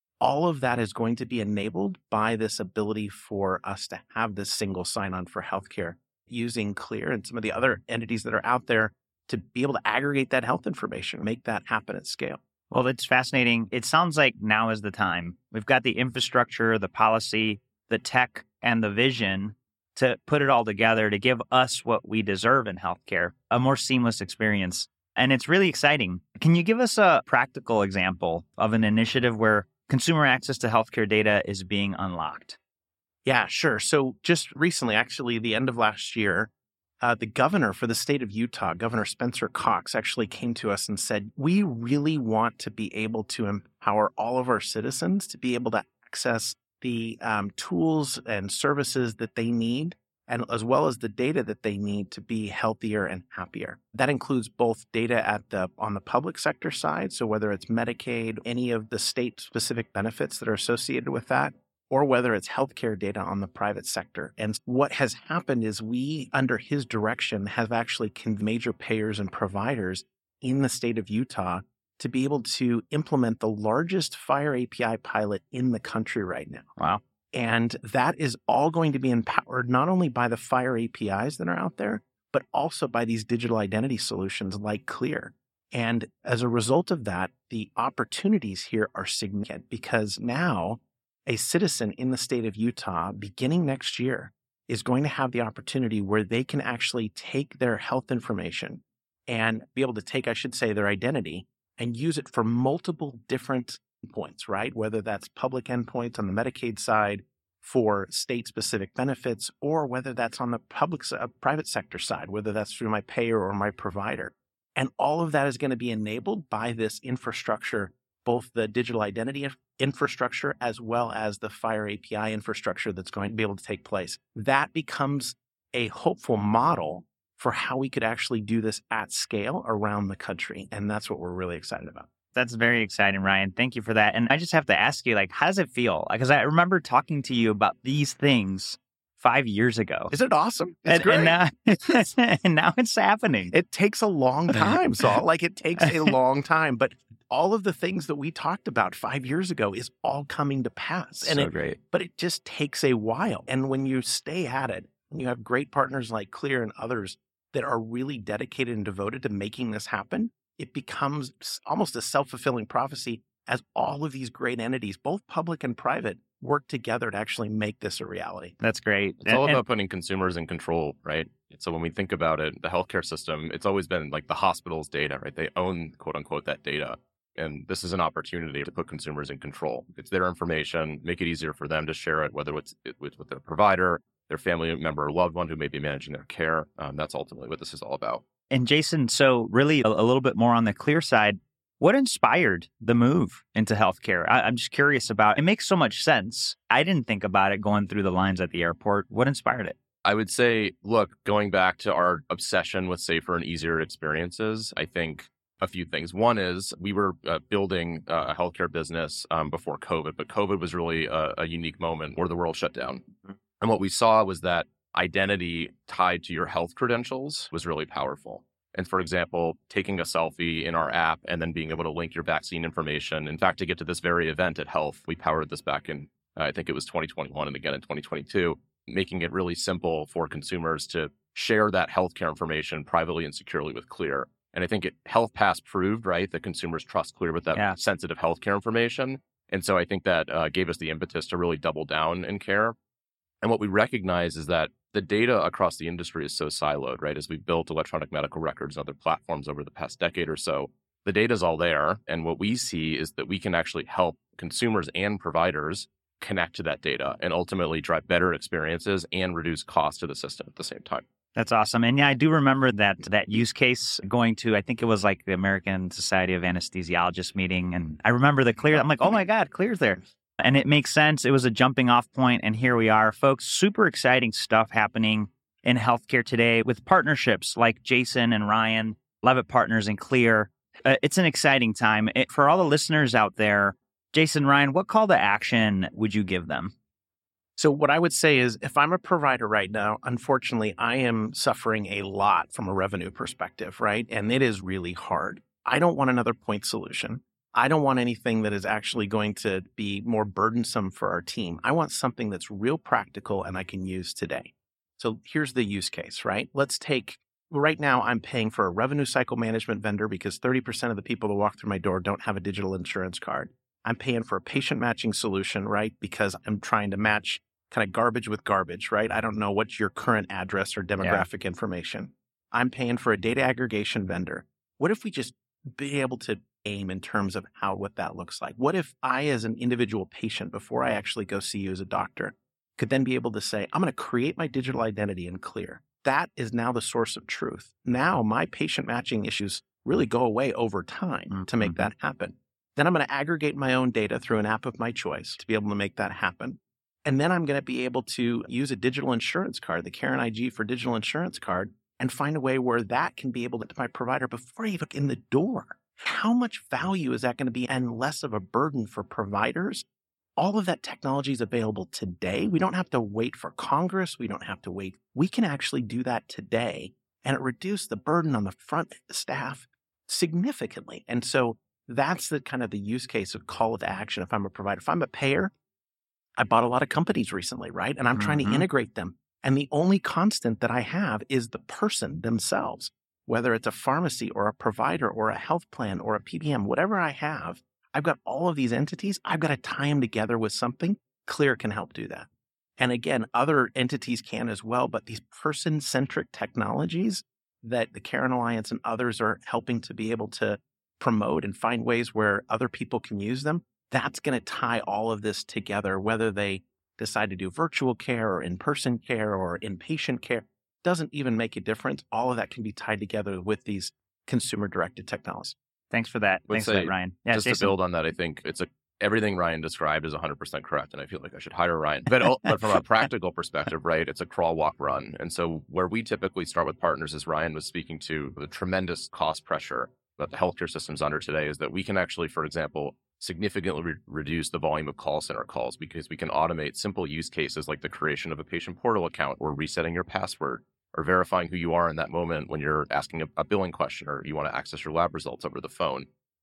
All of that is going to be enabled by this ability for us to have this single sign on for healthcare using Clear and some of the other entities that are out there to be able to aggregate that health information, make that happen at scale. Well, it's fascinating. It sounds like now is the time. We've got the infrastructure, the policy, the tech, and the vision to put it all together to give us what we deserve in healthcare a more seamless experience. And it's really exciting. Can you give us a practical example of an initiative where consumer access to healthcare data is being unlocked? Yeah, sure. So just recently, actually, the end of last year, uh, the governor for the state of Utah, Governor Spencer Cox, actually came to us and said, We really want to be able to empower all of our citizens to be able to access the um, tools and services that they need and as well as the data that they need to be healthier and happier. That includes both data at the on the public sector side, so whether it's Medicaid, any of the state specific benefits that are associated with that, or whether it's healthcare data on the private sector. And what has happened is we, under his direction, have actually major payers and providers in the state of Utah to be able to implement the largest FHIR API pilot in the country right now. Wow. And that is all going to be empowered not only by the FHIR APIs that are out there, but also by these digital identity solutions like Clear. And as a result of that, the opportunities here are significant because now a citizen in the state of Utah, beginning next year, is going to have the opportunity where they can actually take their health information and be able to take, I should say, their identity and use it for multiple different points, right? Whether that's public endpoints on the Medicaid side for state specific benefits, or whether that's on the public uh, private sector side, whether that's through my payer or my provider. And all of that is going to be enabled by this infrastructure, both the digital identity infrastructure as well as the FHIR API infrastructure that's going to be able to take place. That becomes a hopeful model for how we could actually do this at scale around the country. And that's what we're really excited about. That's very exciting, Ryan. Thank you for that. And I just have to ask you, like, how does it feel? Because I remember talking to you about these things five years ago. Is it awesome? It's and, great. And now, and now it's happening. It takes a long time, Saul. like it takes a long time, but all of the things that we talked about five years ago is all coming to pass. And so it, great. But it just takes a while. And when you stay at it, and you have great partners like Clear and others that are really dedicated and devoted to making this happen, it becomes almost a self fulfilling prophecy as all of these great entities, both public and private, work together to actually make this a reality. That's great. It's all about putting consumers in control, right? So when we think about it, the healthcare system, it's always been like the hospital's data, right? They own quote unquote that data. And this is an opportunity to put consumers in control. It's their information, make it easier for them to share it, whether it's with, with their provider, their family member or loved one who may be managing their care. Um, that's ultimately what this is all about. And Jason, so really a, a, little bit more on the clear side. What inspired the move into healthcare? I, I'm just curious about. It makes so much sense. I didn't think about it going through the lines at the airport. What inspired it? I would say, look, going back to our obsession with safer and easier experiences, I think a few things. One is we were uh, building a healthcare business um, before COVID, but COVID was really a, a, unique moment where the world shut down. Mm-hmm. And what we saw was that identity tied to your health credentials was really powerful. And for example, taking a selfie in our app and then being able to link your vaccine information. In fact, to get to this very event at HLTH, we powered this back in, uh, I think it was 2021 and again in 2022, making it really simple for consumers to share that healthcare information privately and securely with Clear. And I think it, Health Pass proved, right, that consumers trust Clear with that yeah. sensitive healthcare information. And so I think that uh, gave us the impetus to really double down in care. And what we recognize is that the data across the industry is so siloed, right? As we've built electronic medical records and other platforms over the past decade or so, the data is all there. And what we see is that we can actually help consumers and providers connect to that data and ultimately drive better experiences and reduce cost to the system at the same time. That's awesome. And yeah, I do remember that that use case going to I think it was like the American Society of Anesthesiologists meeting and I remember the clear I'm like, "Oh my god, clear's there." And it makes sense. It was a jumping off point and here we are, folks. Super exciting stuff happening in healthcare today with partnerships like Jason and Ryan, Leavitt Partners, and Clear. Uh, it's an exciting time. It, for all the listeners out there, Jason, Ryan, what call to action would you give them? So, what I would say is if I'm a provider right now, unfortunately, I am suffering a lot from a revenue perspective, right? And it is really hard. I don't want another point solution. I don't want anything that is actually going to be more burdensome for our team. I want something that's real practical and I can use today. So, here's the use case, right? Let's take right now, I'm paying for a revenue cycle management vendor because 30% of the people that walk through my door don't have a digital insurance card. I'm paying for a patient matching solution, right? Because I'm trying to match kind of garbage with garbage, right? I don't know what's your current address or demographic yeah. information. I'm paying for a data aggregation vendor. What if we just be able to aim in terms of how what that looks like? What if I as an individual patient before I actually go see you as a doctor could then be able to say, I'm going to create my digital identity in Clear. That is now the source of truth. Now my patient matching issues really go away over time mm-hmm. to make mm-hmm. that happen. Then I'm going to aggregate my own data through an app of my choice to be able to make that happen. And then I'm going to be able to use a digital insurance card, the CARIN IG for digital insurance card, and find a way where that can be able to my provider before I even in the door. How much value is that going to be and less of a burden for providers? All of that technology is available today. We don't have to wait for Congress. We don't have to wait. We can actually do that today and it reduced the burden on the front staff significantly. And so that's the kind of the use case of call to action. If I'm a provider, if I'm a payer, I bought a lot of companies recently, right? And I'm mm-hmm. trying to mm-hmm. integrate them. And the only constant that I have is the person themselves, whether it's a pharmacy or a provider or a health plan or a PBM, whatever I have, I've got all of these entities. I've got to tie them together with something. Clear can help do that. And again, other entities can as well, but these person centric technologies that the CARIN Alliance and others are helping to be able to promote and find ways where other people can use them, that's going to tie all of this together, whether they decide to do virtual care or in person care or inpatient care. Doesn't even make a difference. All of that can be tied together with these consumer directed technologies. Thanks for that. Thanks for that, Ryan. Yeah, just Jason. to build on that, I think it's a everything Ryan described is 100% correct, and I feel like I should hire Ryan. But but from a practical perspective, right, it's a crawl, walk, run. And so where we typically start with partners, as Ryan was speaking to, the tremendous cost pressure that the healthcare system's under today is that we can actually, for example, significantly re- reduce the volume of call center calls because we can automate simple use cases like the creation of a patient portal account or resetting your password or verifying who you are in that moment when you're asking a, a billing question or you want to access your lab results over the phone.